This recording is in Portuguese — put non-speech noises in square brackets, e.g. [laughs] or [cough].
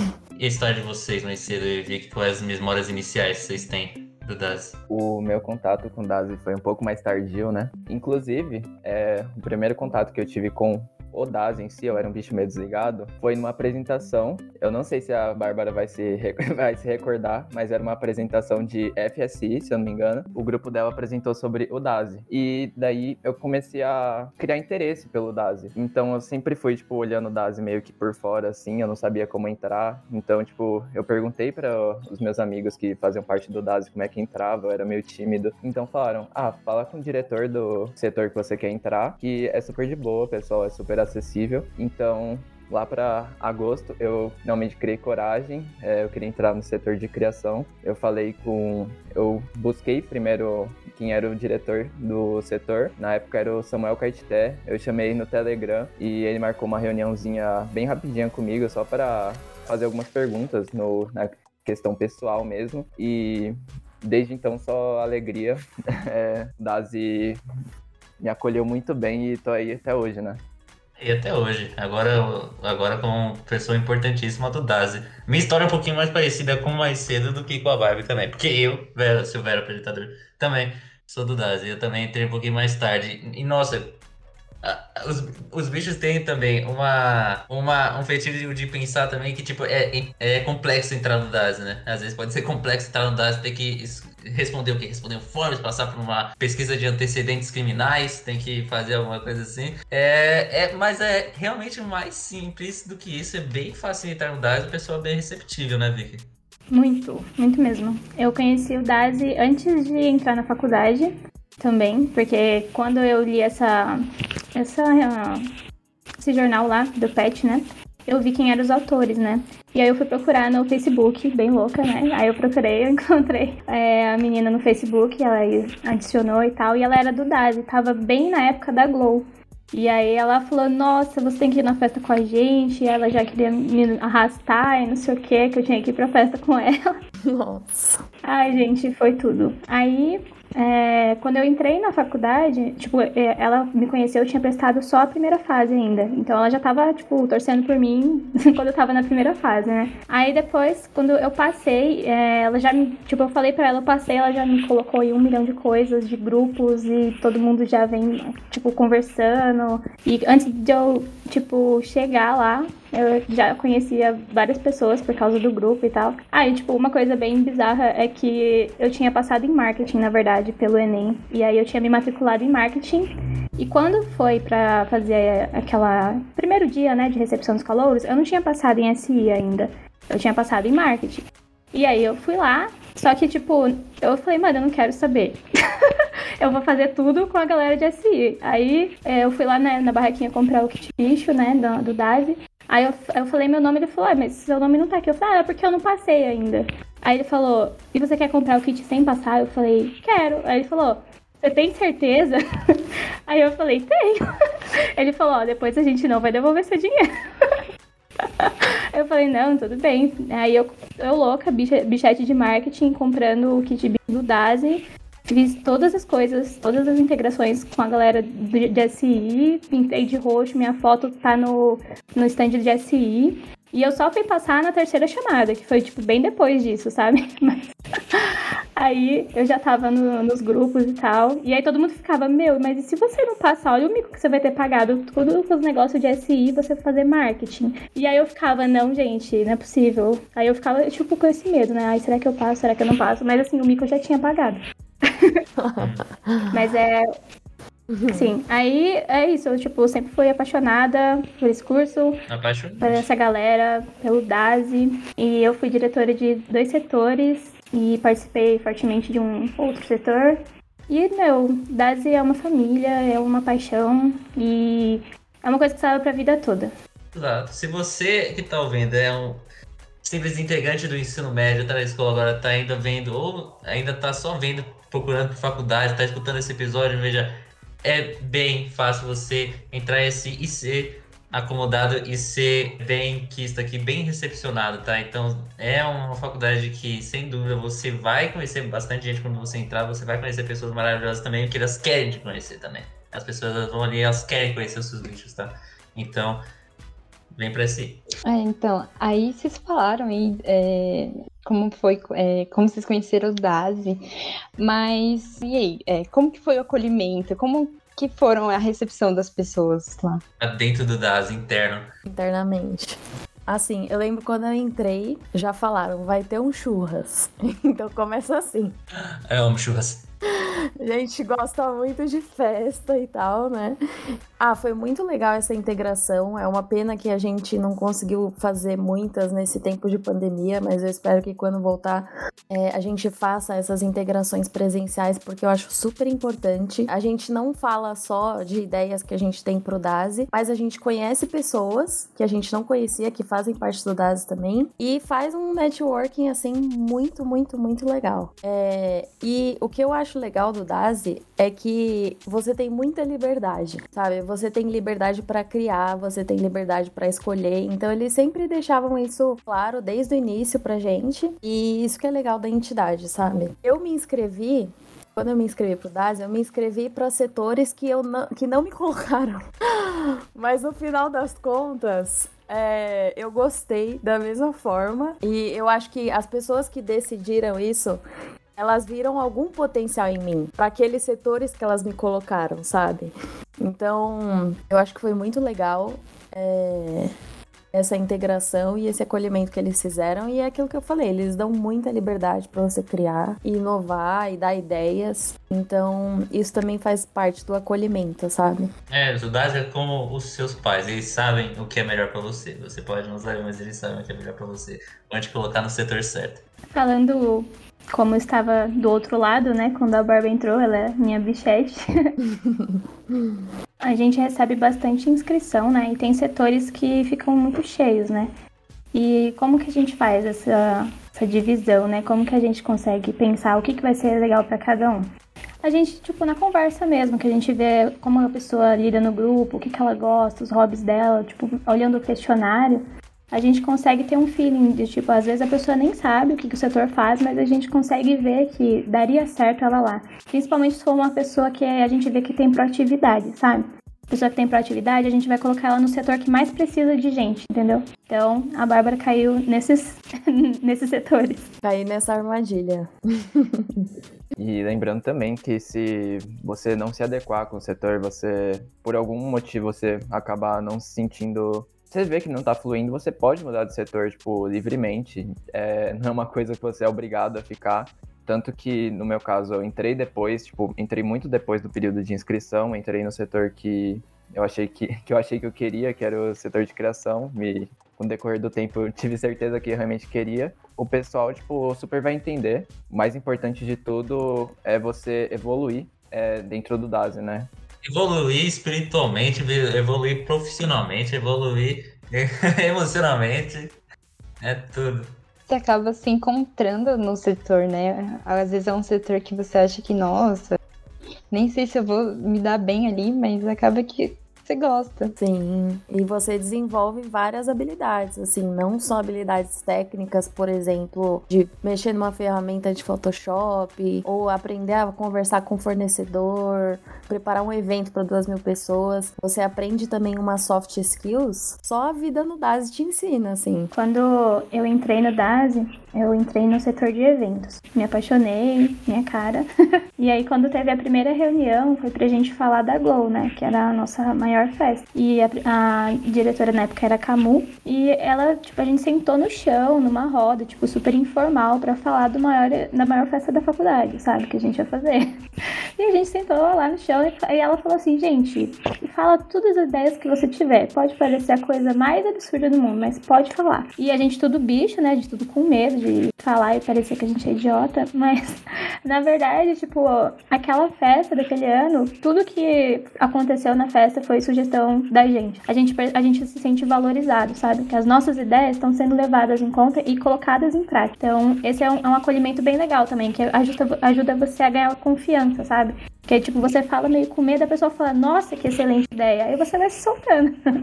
[laughs] e a história de vocês mais cedo, eu vi que quais as memórias iniciais vocês têm do DAS? O meu contato com o DAS foi um pouco mais tardio, né? Inclusive, é, o primeiro contato que eu tive com o Daz em si, eu era um bicho meio desligado, foi numa apresentação. Eu não sei se a Bárbara vai se, [laughs] vai se recordar, mas era uma apresentação de FSI, se eu não me engano. O grupo dela apresentou sobre o Dazi. E daí eu comecei a criar interesse pelo Dazi. Então eu sempre fui, tipo, olhando o Dazi meio que por fora, assim, eu não sabia como entrar. Então, tipo, eu perguntei para os meus amigos que faziam parte do Dazi como é que entrava, eu era meio tímido. Então falaram: ah, fala com o diretor do setor que você quer entrar, que é super de boa, pessoal, é super acessível. Então, lá para agosto, eu realmente criei coragem. É, eu queria entrar no setor de criação. Eu falei com. Eu busquei primeiro quem era o diretor do setor. Na época era o Samuel Caetité. Eu chamei no Telegram e ele marcou uma reuniãozinha bem rapidinha comigo, só para fazer algumas perguntas no, na questão pessoal mesmo. E desde então só alegria. [laughs] É, Dazi me acolheu muito bem e tô aí até hoje, né? E até hoje. Agora, agora como pessoa importantíssima do Dazi. Minha história é um pouquinho mais parecida com mais cedo do que com a Barbie também. Porque eu, Vera, Silvério apresentador, também sou do Dazi. Eu também entrei um pouquinho mais tarde. E nossa, os, os bichos têm também uma, uma, um feitiço de pensar também que, tipo, é, é complexo entrar no DAS, né? Às vezes pode ser complexo entrar no DAS, ter que responder o quê? Responder formas, passar por uma pesquisa de antecedentes criminais, tem que fazer alguma coisa assim. É, é, mas é realmente mais simples do que isso, é bem fácil entrar no DAS e a pessoa é bem receptível, né, Vicky? Muito, muito mesmo. Eu conheci o DASI antes de entrar na faculdade também, porque quando eu li essa, essa esse jornal lá do PET, né? Eu vi quem eram os autores, né? E aí eu fui procurar no Facebook, bem louca, né? Aí eu procurei, [laughs] eu encontrei é, a menina no Facebook, ela adicionou e tal, e ela era do DASI, tava bem na época da Glow. E aí ela falou, nossa, você tem que ir na festa com a gente. E ela já queria me arrastar e não sei o que, que eu tinha que ir pra festa com ela. [laughs] Nossa. Ai, gente, foi tudo. Aí é, quando eu entrei na faculdade, tipo, é, ela me conheceu, eu tinha prestado só a primeira fase ainda. Então ela já tava, tipo, torcendo por mim [laughs] quando eu tava na primeira fase, né? Aí depois, quando eu passei, é, ela já me, tipo, eu falei pra ela, eu passei, ela já me colocou em um milhão de coisas, de grupos, e todo mundo já vem, tipo, conversando. E antes de eu, tipo, chegar lá, eu já conhecia várias pessoas por causa do grupo e tal. Ah, e tipo, uma coisa bem bizarra é que eu tinha passado em marketing, na verdade, pelo Enem. E aí eu tinha me matriculado em marketing. E quando foi para fazer aquela primeiro dia, né, de recepção dos calouros, eu não tinha passado em SI ainda. Eu tinha passado em marketing. E aí eu fui lá, só que tipo, eu falei, mano, eu não quero saber. [laughs] eu vou fazer tudo com a galera de SI. Aí é, eu fui lá né, na barraquinha comprar o kit bicho, né, do, do DASI. Aí eu, eu falei meu nome, ele falou, ah, mas seu nome não tá aqui. Eu falei, ah, é porque eu não passei ainda. Aí ele falou, e você quer comprar o kit sem passar? Eu falei, quero. Aí ele falou, você tem certeza? [laughs] Aí eu falei, tenho. [laughs] Ele falou, ó, depois a gente não vai devolver seu dinheiro. [laughs] Eu falei, não, tudo bem. Aí eu, eu louca, bichete de marketing, comprando o kit do Dazi. Fiz todas as coisas, todas as integrações com a galera de SI, pintei de roxo, minha foto tá no, no stand de SI. E eu só fui passar na terceira chamada, que foi, tipo, bem depois disso, sabe? [laughs] Mas... aí eu já tava no, nos grupos e tal. E aí todo mundo ficava, meu, mas e se você não passar? Olha o mico que você vai ter pagado tudo com os negócios de SI você fazer marketing. E aí eu ficava, não, gente, não é possível. Aí eu ficava, tipo, com esse medo, né? Ai, será que eu passo? Será que eu não passo? Mas assim, o mico eu já tinha pagado. [laughs] Mas é. Sim, aí é isso. Eu, tipo, sempre fui apaixonada por esse curso, Apaixonante. por essa galera, pelo DASI. E eu fui diretora de dois setores e participei fortemente de um outro setor. E, meu, DASI é uma família, é uma paixão e é uma coisa que salva pra vida toda. Exato. Se você que tá ouvindo é um simples integrante do ensino médio, tá na escola agora, tá ainda vendo, ou ainda tá só vendo procurando por faculdade, tá escutando esse episódio, veja, é bem fácil você entrar esse e ser acomodado e ser bem quisto aqui, bem recepcionado, tá? Então é uma faculdade que, sem dúvida, você vai conhecer bastante gente quando você entrar, você vai conhecer pessoas maravilhosas também, porque elas querem te conhecer também. As pessoas vão ali, elas querem conhecer os seus bichos, tá? Então, vem pra si. É, então, aí vocês falaram aí é, como foi, é, como vocês conheceram os DASI, mas e aí, é, como que foi o acolhimento? Como que foram a recepção das pessoas lá? Dentro do DASI, interno. Internamente. Assim, eu lembro quando eu entrei, já falaram, vai ter um churras. [laughs] então começa assim. Eu amo churras. [laughs] Gente gosta muito de festa e tal, né? Ah, foi muito legal essa integração. É uma pena que a gente não conseguiu fazer muitas nesse tempo de pandemia, mas eu espero que quando voltar é, a gente faça essas integrações presenciais, porque eu acho super importante. A gente não fala só de ideias que a gente tem pro DASI, mas a gente conhece pessoas que a gente não conhecia, que fazem parte do DASI também, e faz um networking assim muito, muito, muito legal. É, e o que eu acho legal do DASI é que você tem muita liberdade, sabe? Você tem liberdade para criar, você tem liberdade para escolher. Então eles sempre deixavam isso claro desde o início pra gente. E isso que é legal da entidade, sabe? Eu me inscrevi quando eu me inscrevi pro DASI, eu me inscrevi para setores que, eu não, que não me [laughs] colocaram. Mas no final das contas, é, eu gostei da mesma forma. E eu acho que as pessoas que decidiram isso elas viram algum potencial em mim, para aqueles setores que elas me colocaram, sabe? Então, eu acho que foi muito legal. É essa integração e esse acolhimento que eles fizeram. E é aquilo que eu falei, eles dão muita liberdade para você criar, inovar e dar ideias. Então, isso também faz parte do acolhimento, sabe? É, os Daz é como os seus pais, eles sabem o que é melhor para você. Você pode não saber, mas eles sabem o que é melhor para você. Pode colocar no setor certo. Falando como estava do outro lado, né? Quando a Barba entrou, ela é minha bichete. [laughs] a gente recebe bastante inscrição, né? E tem setores que ficam muito cheios, né? E como que a gente faz essa, essa divisão, né? Como que a gente consegue pensar o que, que vai ser legal para cada um? A gente, tipo, na conversa mesmo, que a gente vê como a pessoa lida no grupo, o que, que ela gosta, os hobbies dela, tipo, olhando o questionário, a gente consegue ter um feeling de, tipo, às vezes a pessoa nem sabe o que, que o setor faz, mas a gente consegue ver que daria certo ela lá. Principalmente se for uma pessoa que a gente vê que tem proatividade, sabe? Pessoa que tem proatividade, a gente vai colocar ela no setor que mais precisa de gente, entendeu? Então, a Bárbara caiu nesses, [laughs] nesses setores. Caí nessa armadilha. [laughs] E lembrando também que se você não se adequar com o setor, você, por algum motivo, você acabar não se sentindo você vê que não tá fluindo, você pode mudar de setor, tipo, livremente. É, não é uma coisa que você é obrigado a ficar. Tanto que, no meu caso, eu entrei depois, tipo, entrei muito depois do período de inscrição, entrei no setor que eu achei que, [laughs] que eu achei que eu queria, que era o setor de criação. Me, com o decorrer do tempo, eu tive certeza que eu realmente queria. O pessoal, tipo, super vai entender. O mais importante de tudo é você evoluir é, dentro do DASE, né? Evoluir espiritualmente, evoluir profissionalmente, evoluir [laughs] emocionalmente. É tudo. Você acaba se encontrando no setor, né? Às vezes é um setor que você acha que, nossa, nem sei se eu vou me dar bem ali, mas acaba que você gosta. Sim, e você desenvolve várias habilidades, assim, não só habilidades técnicas, por exemplo, de mexer numa ferramenta de Photoshop, ou aprender a conversar com o fornecedor, preparar um evento para duas mil pessoas. Você aprende também umas soft skills, só a vida no DASI te ensina, assim. Quando eu entrei no DASI, eu entrei no setor de eventos. Me apaixonei, minha cara. [laughs] e aí, quando teve a primeira reunião, foi pra gente falar da Glow, né? Que era a nossa maior maior festa. E a, a, diretora na época era Camu. E ela, tipo, a gente sentou no chão, numa roda, tipo, super informal, para falar do maior, da maior festa da faculdade, sabe? Que a gente ia fazer. [laughs] E a gente sentou lá no chão e, e ela falou assim, gente, fala todas as ideias que você tiver. Pode parecer a coisa mais absurda do mundo, mas pode falar. E a gente tudo bicho, né? De tudo com medo de falar e parecer que a gente é idiota. [laughs] Mas, na verdade, tipo, aquela festa daquele ano, tudo que aconteceu na festa foi sugestão da gente. A gente, a gente se sente valorizado, sabe? Que as nossas ideias estão sendo levadas em conta e colocadas em prática. Então, esse é um, é um acolhimento bem legal também, que ajuda, ajuda você a ganhar confiança, sabe? Que tipo, você fala meio com medo, a pessoa fala, nossa, que excelente ideia. Aí você vai se soltando.